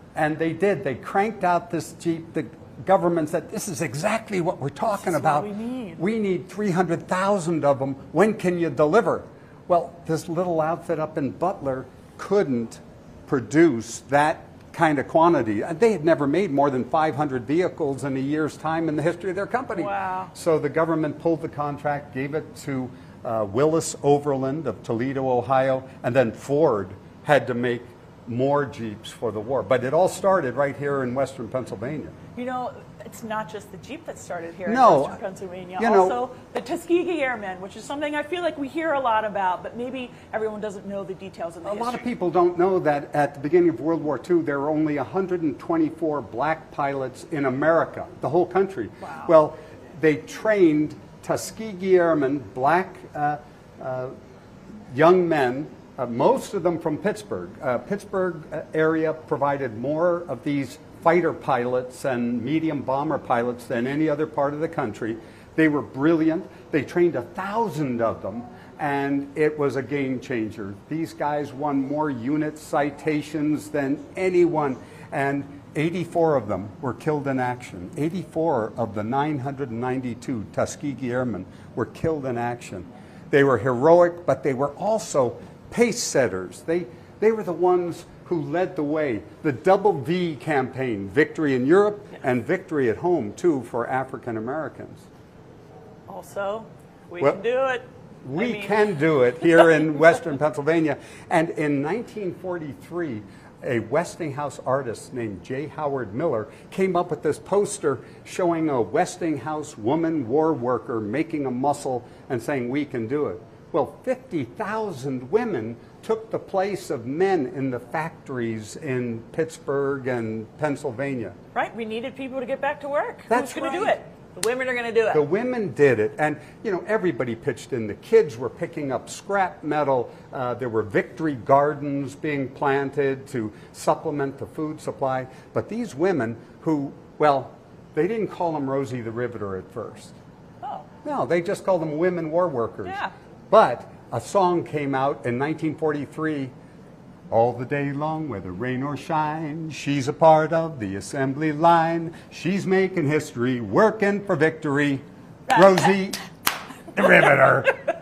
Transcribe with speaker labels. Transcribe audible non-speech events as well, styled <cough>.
Speaker 1: And they did. They cranked out this Jeep. The government said, this is exactly what we're talking about.
Speaker 2: we need."
Speaker 1: We need 300,000 of them. When can you deliver? Well, this little outfit up in Butler couldn't produce that kind of quantity. Uh, They had never made more than 500 vehicles in a year's time in the history of their company.
Speaker 2: Wow.
Speaker 1: So the government pulled the contract, gave it to uh, Willys Overland of Toledo, Ohio, and then Ford had to make more Jeeps for the war. But it all started right here in western Pennsylvania.
Speaker 2: You know, it's not just the Jeep that started here
Speaker 1: No,
Speaker 2: in Western Pennsylvania.
Speaker 1: you know-
Speaker 2: also, the Tuskegee Airmen, which is something I feel like we hear a lot about, but maybe everyone doesn't know the details of the
Speaker 1: A
Speaker 2: history.
Speaker 1: lot of people don't know that at the beginning of World War II, there were only 124 black pilots in America, the whole country.
Speaker 2: Wow.
Speaker 1: Well, they trained Tuskegee Airmen, black uh, uh, young men, uh, most of them from Pittsburgh. Uh, Pittsburgh area provided more of these fighter pilots and medium bomber pilots than any other part of the country. They were brilliant. They trained a thousand of them, and it was a game changer. These guys won more unit citations than anyone, and 84 of them were killed in action. 84 of the 992 Tuskegee Airmen were killed in action. They were heroic, but they were also pace setters. They, they were the ones who led the way. The double V campaign, victory in Europe and victory at home, too, for African Americans.
Speaker 2: Also, we
Speaker 1: Well,
Speaker 2: can do it.
Speaker 1: We
Speaker 2: I mean,
Speaker 1: can do it here in <laughs> Western Pennsylvania. And in 1943, a Westinghouse artist named J. Howard Miller came up with this poster showing a Westinghouse woman war worker making a muscle and saying, We can do it. Well, 50,000 women took the place of men in the factories in Pittsburgh and Pennsylvania.
Speaker 2: Right? We needed people to get back to work.
Speaker 1: That's
Speaker 2: Who's going to do it? The women are going to do it.
Speaker 1: The women did it, and you know everybody pitched in. The kids were picking up scrap metal. Uh, there were victory gardens being planted to supplement the food supply. But these women, who, well, they didn't call them Rosie the Riveter at first.
Speaker 2: oh,
Speaker 1: No, they just called them women war workers.
Speaker 2: Yeah.
Speaker 1: But a song came out in 1943. All the day long, whether rain or shine, she's a part of the assembly line. She's making history, working for victory. Rosie <laughs> the Riveter.